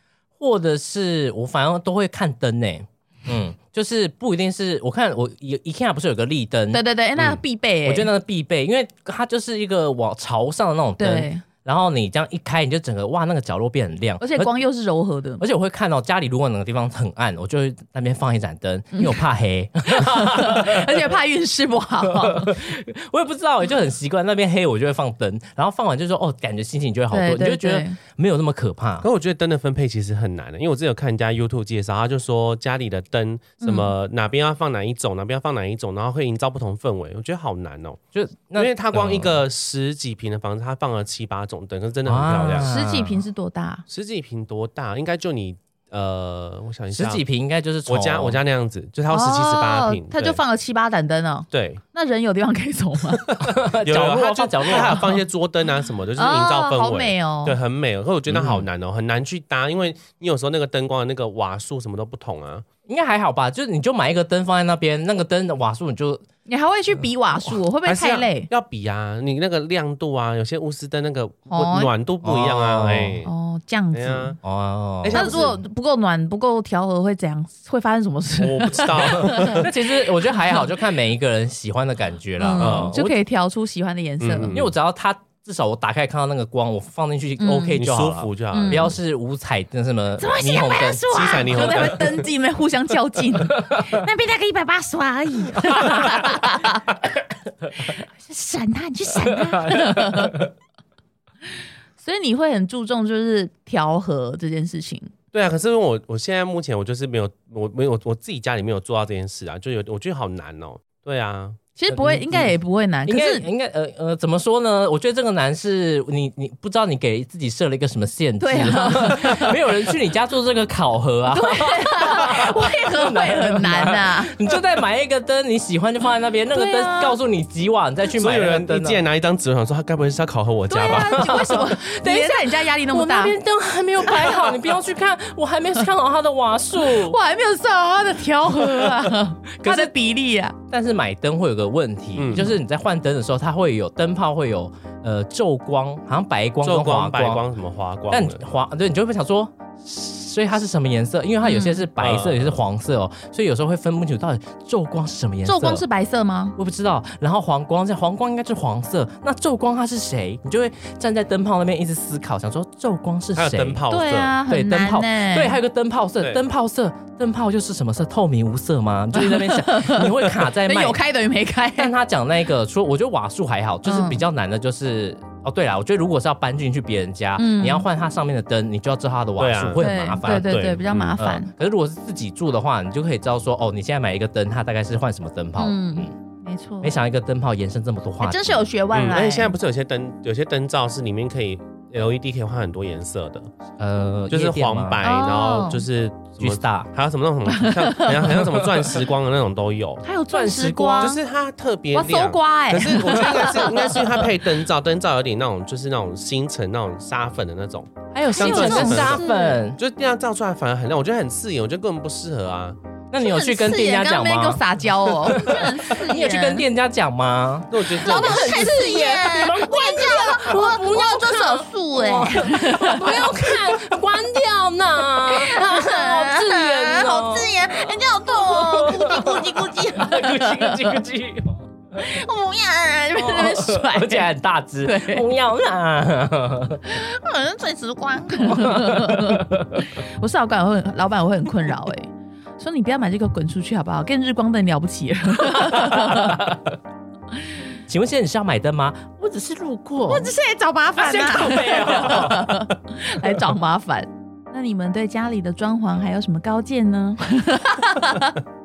或者是我反正都会看灯呢、嗯，就是不一定是我看我有 IKEA 不是有个立灯，对对对，哎那必备、嗯欸我觉得那是必备，因为它就是一个往朝上的那种灯，对，然后你这样一开，你就整个哇那个角落变很亮，而且光又是柔和的。而且我会看到家里如果哪个地方很暗，我就会那边放一盏 灯，因为我怕黑。 而且怕运势不好。我也不知道，我就很习惯那边黑，我就会放灯，然后放完就说哦，感觉心情就会 好多，对对你就觉对得没有那么可怕可。是我觉得灯的分配其实很难的、因为我之前有看人家 YouTube 介绍，他就说家里的灯什么哪边要放哪一种，哪边要放哪一种，然后会营造不同氛围。我觉得好难哦、就因那为他光一个十几平的房子，他放了七八种灯，可是真的很漂亮。啊十几平是多大？十几平多大？应该就你呃，我想一十下，几平应该就是从我家 我家那样子，就它有十七十八平哦，他就对放了七八盏灯哦。对，那人有地方可以走吗？有角有它落就哦放角它还有落，放一些桌灯啊什么的， 就是营造哦，氛好围。美哦。对，很美，可是我觉得那好难哦，很难去搭，因为你有时候那个灯光的那个瓦数什么都不同啊。应该还好吧？就是你就买一个灯放在那边，那个灯的瓦数你就你还会去比瓦数，会不会还是太要累？要比啊，你那个亮度啊，有些钨丝灯那个哦暖度不一样啊，哦哎，哦，这样对啊子。，哦哎。那像如是果不够暖、不够调和，会怎样？会发生什么事？我不知道，那 其实我觉得还好，就看每一个人喜欢的感觉啦。 嗯嗯，，就我可以调出喜欢的颜色了嗯因为我只要它至少我打开看到那个光，我放进去嗯 OK 你就好舒了，服就好嗯了不。要是五彩那什么怎么现霓在虹买灯二。十瓦？七彩霓虹就在那灯边登记，那边互相 较劲。那边那个一百八十瓦而已，闪啊他，你去闪他。 所以你会很注重就是调和这件事情，对啊，可是我我现在目前我就是没有，我没有我自己家里没有做到这件事啊，就有我觉得好难哦。对啊，其实不会，应该也不会难。嗯应啊可该是应该呃呃，怎么说呢？我觉得这个难是你你不知道你给自己设了一个什么限制，对啊 没有人去你家做这个考核啊，为何会很难 啊？你就再买一个灯，你喜欢就放在那 边，那个对灯啊告诉你几晚再去所以买有那个人灯一啊、进来拿一张纸，我想说他该不会是要考核我对家吧？啊，你为什么？ 等一下你连在你家压力那么我那大，边灯还没有摆好，你不要去看， 我还没有看好它的瓦数。我还没有算好它的调和啊，可它是的比例啊。 但是买灯会有个问题，嗯就是你在换灯的时候，它会有灯泡会有呃昼光，好像白光跟做华光、白光什么华光但的，黄对，你就会想说，所以它是什么颜色？因为它有些是白色，嗯有些是黄色哦，所以有时候会分不清楚到底昼光是什么颜色。昼光是白色吗？我不知道，然后黄光，这黄光应该是黄色，那昼光它是谁？你就会站在灯泡那边一直思考，想说昼光是还有谁？灯泡色，对啊，对很灯难泡，呢。对，还有个灯泡色，对灯泡色，灯泡又是什么色？透明无色吗？你就在那边想， 你会卡 在那麦有开等于没开。但他讲那个说，我觉得瓦数还好，就是比较难的，就是、哦，对啦，我觉得如果是要搬进去别人家，嗯你要换它上面的灯，你就要知道它的瓦对数，啊会很麻烦。对对对对，比较麻烦。嗯可是如果是自己住的话，你就可以知道说，哦，你现在买一个灯，它大概是换什么灯泡。嗯嗯没错没，想到一个灯泡延伸这么多话题，还哎真是有学问嗯，啦而欸。且现在不是有些灯，有些灯罩是里面可以 LED 可以换很多颜色的，呃，就是夜店吗黄白，哦然后就是什巨么，大，还有什么那种什么，像好像好像什么钻石光的那种都有，还有钻石就光，是它特别我搜亮。刮哎可，是我觉得应该是应该是因为它配灯罩，灯罩有点那种就是那种星辰那种沙粉的那种，还有像星辰钻跟石沙粉。就那样照出来反而很亮，我觉得很刺眼，我觉得根本不适合啊。那你有去跟店家讲刚刚那边给我吗？撒娇 哦，就很刺眼。你有去跟店家讲吗？那我觉得这老种板很刺眼，我跟哎你讲，我不要做手术哎，不要看，关掉呢， 好刺眼 好哦，刺眼，人家好痛 哦，咕叽咕叽咕叽，咕叽咕叽咕叽。我不要，在那边甩，而且还很大只，对不要啦！好像钻石光。 我是老板，我会很老板我会很困扰哎、说你不要买这个，滚出去好不好？跟日光灯了不起 了，请问现在你是要买灯吗？我只是路过，我只啊是来找麻啊发现靠背哦。 来找麻烦。那你们对家里的装潢还有什么高见呢？